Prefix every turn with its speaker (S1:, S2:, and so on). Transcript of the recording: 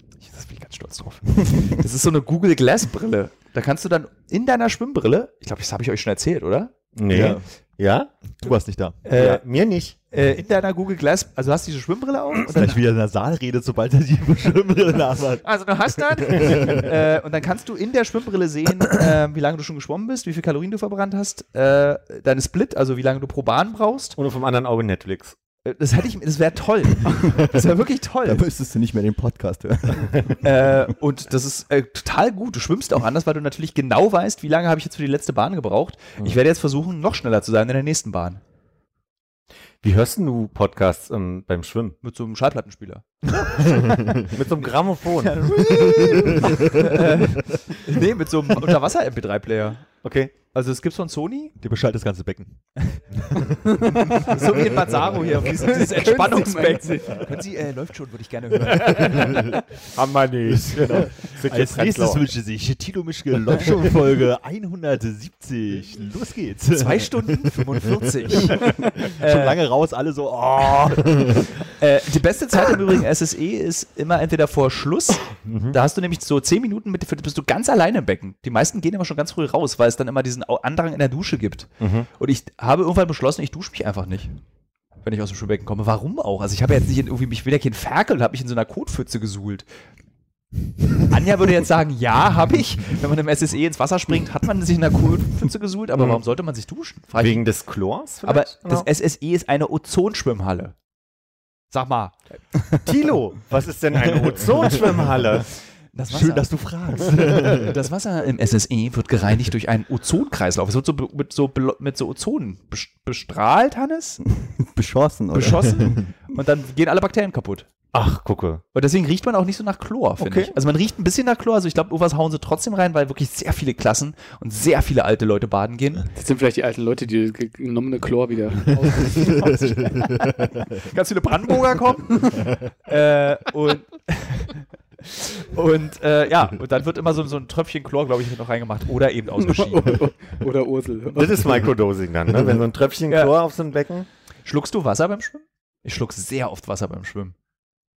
S1: ich- das bin ich ganz stolz drauf. Das ist so eine Google Glass Brille. Da kannst du dann in deiner Schwimmbrille, ich glaube, das habe ich euch schon erzählt, oder?
S2: nee. Ja?
S3: Ja. Du warst nicht da.
S2: Äh, Mir nicht.
S1: Äh, in deiner Google Glass, also du hast diese Schwimmbrille auf und dann
S3: Gleich wieder in der Saal redet, sobald er die Schwimmbrille nach hat.
S1: Also du hast dann äh, und dann kannst du in der Schwimmbrille sehen, äh, wie lange du schon geschwommen bist, wie viel Kalorien du verbrannt hast, äh, deine Split, also wie lange du pro Bahn brauchst.
S2: Und vom anderen Auge Netflix.
S1: Äh, Das hätte ich, das wäre toll. Das wäre wirklich
S4: Da
S1: toll.
S4: müsstest du nicht mehr den Podcast hören.
S1: Äh, und das ist äh, total gut. Du schwimmst auch anders, weil du natürlich genau weißt, wie lange habe ich jetzt für die letzte Bahn gebraucht. Ich werde jetzt versuchen, noch schneller zu sein in der nächsten Bahn.
S2: Wie hörst denn du Podcasts ähm, beim Schwimmen?
S1: Mit so einem Schallplattenspieler.
S2: Mit so einem Grammophon.
S3: Äh.
S1: nee, mit so einem Unterwasser-MP3-Player.
S2: Okay.
S1: Also es gibt von Sony,
S3: Der beschallt das ganze Becken.
S1: so wie in Mazzaro hier, auf dieses, dieses Entspannungsbecken. Können Sie, äh, läuft schon, würde ich gerne hören.
S2: Haben wir nicht.
S3: Als nächstes wünsche sich Tilo Mischke Lobshow-Folge 170. Los geht's.
S1: Zwei Stunden 45.
S3: Schon lange raus, alle so, oh.
S1: Äh, die beste Zeit im Übrigen SSE ist immer entweder vor Schluss,
S3: Mhm.
S1: da hast du nämlich so 10 Minuten, mit, bist du ganz alleine im Becken. Die meisten gehen immer schon ganz früh raus, weil es dann immer diesen Au- Andrang in der Dusche gibt.
S2: Mhm.
S1: Und ich habe irgendwann beschlossen, ich dusche mich einfach nicht. Wenn ich aus dem Schwimmbecken komme. Warum auch? Also ich habe ja jetzt nicht in irgendwie mich wieder kein Ferkel und habe mich in so einer Kotpfütze gesuhlt. Anja würde jetzt sagen, ja, habe ich. Wenn man im SSE ins Wasser springt, hat man sich in einer Kotpfütze gesuhlt,
S3: Mhm.
S1: aber warum sollte man sich duschen? Frag ich
S2: Wegen des Chlors?
S1: aber
S2: vielleicht? Genau.
S1: das SSE ist eine Ozonschwimmhalle. Sag mal.
S2: Tilo, was ist denn eine Ozonschwimmhalle?
S1: Das
S3: Schön, dass du fragst.
S1: das Wasser im SSE wird gereinigt durch einen Ozonkreislauf. Es wird so be- mit so, belo- mit so Ozonen bes- bestrahlt, Hannes,
S4: Beschossen, oder?
S1: beschossen und dann gehen alle Bakterien kaputt.
S2: Ach, gucke.
S1: Und deswegen riecht man auch nicht so nach Chlor, finde
S2: Okay.
S1: ich. Also man riecht ein bisschen nach Chlor, also ich glaube, irgendwas hauen sie trotzdem rein, weil wirklich sehr viele Klassen und sehr viele alte Leute baden gehen.
S5: Das sind vielleicht die alten Leute, die das ge- genommene Chlor wieder.
S1: Ganz viele Brandenburger kommen. äh, und und äh, ja, und dann wird immer so, so ein Tröpfchen Chlor, glaube ich, noch reingemacht oder eben ausgeschieden.
S5: Oder Ursel.
S2: Das ist Microdosing dann, ne? Wenn so ein Tröpfchen
S1: Ja.
S2: Chlor auf so ein Becken.
S1: Schluckst du Wasser beim Schwimmen? Ich schluck sehr oft Wasser beim Schwimmen.